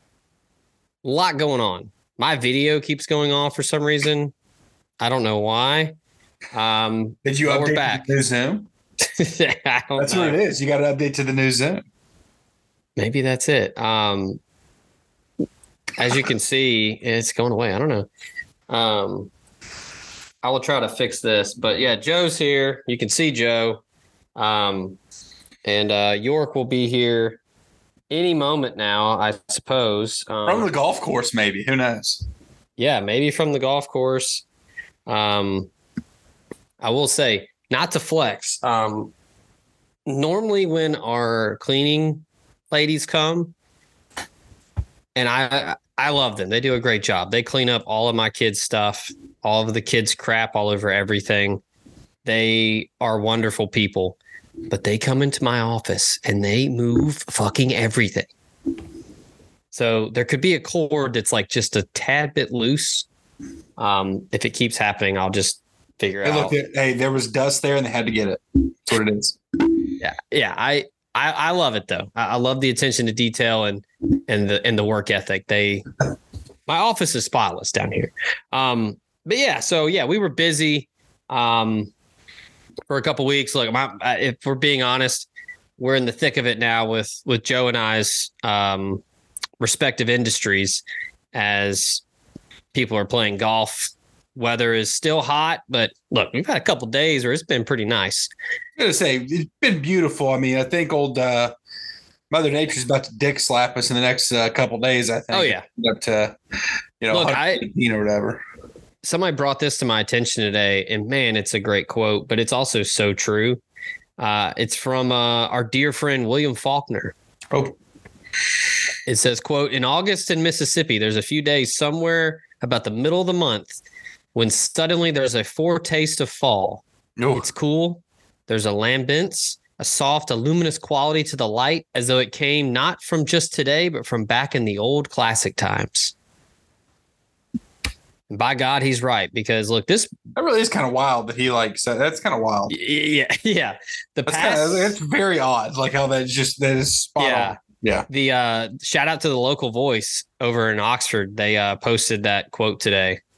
lot going on. My video keeps going off for some reason. I don't know why. Um, Did you But we're update back. to the new Zoom? I don't That's know. Uh, what it is. You got to update to the new Zoom. Maybe that's it. Um, as you can see, it's going away. I don't know. Um, I will try to fix this, but yeah, Joe's here. You can see Joe. Um, and uh, York will be here any moment now, I suppose. Um, From the golf course, maybe. Who knows? yeah, maybe from the golf course. Um, I will say, not to flex. Um, normally, when our cleaning ladies come, and I, I love them. They do a great job. They clean up all of my kids' stuff, all of the kids' crap, all over everything. They are wonderful people, but they come into my office and they move fucking everything. So there could be a cord that's like just a tad bit loose. Um, if it keps happening, I'll just figure Hey, out. look, there- hey, there was dust there, and they had to get it. That's what it is. yeah yeah i i, I love it though I, I love the attention to detail and and the and the work ethic they my office is spotless down here um but yeah so yeah we were busy um for a couple weeks look my, I- if we're being honest we're in the thick of it now with with joe and i's um respective industries as people are playing golf weather is still hot but look we've had a couple days where it's been pretty nice I'm gonna say it's been beautiful. I mean, I think old uh, Mother Nature's about to dick slap us in the next uh, couple days. I think. oh yeah Up to you know, Look, I- 115 or whatever. somebody brought this to my attention today, and man, it's a great quote, but it's also so true. Uh, it's from uh, our dear friend William Faulkner. Oh. It says, "quote In August in Mississippi, there's a few days somewhere about the middle of the month when suddenly there's a foretaste of fall. No, It's cool. There's a lambence." A soft, a luminous quality to the light, as though it came not from just today, but from back in the old classic times. And by God, he's right because look, this that really is kind of wild that he like said. That's kind of wild. Y- yeah yeah the That's past kind of that's very odd. Like how that's just that is spot Yeah. on. Yeah. the uh shout out to the local voice over in oxford they uh posted that quote today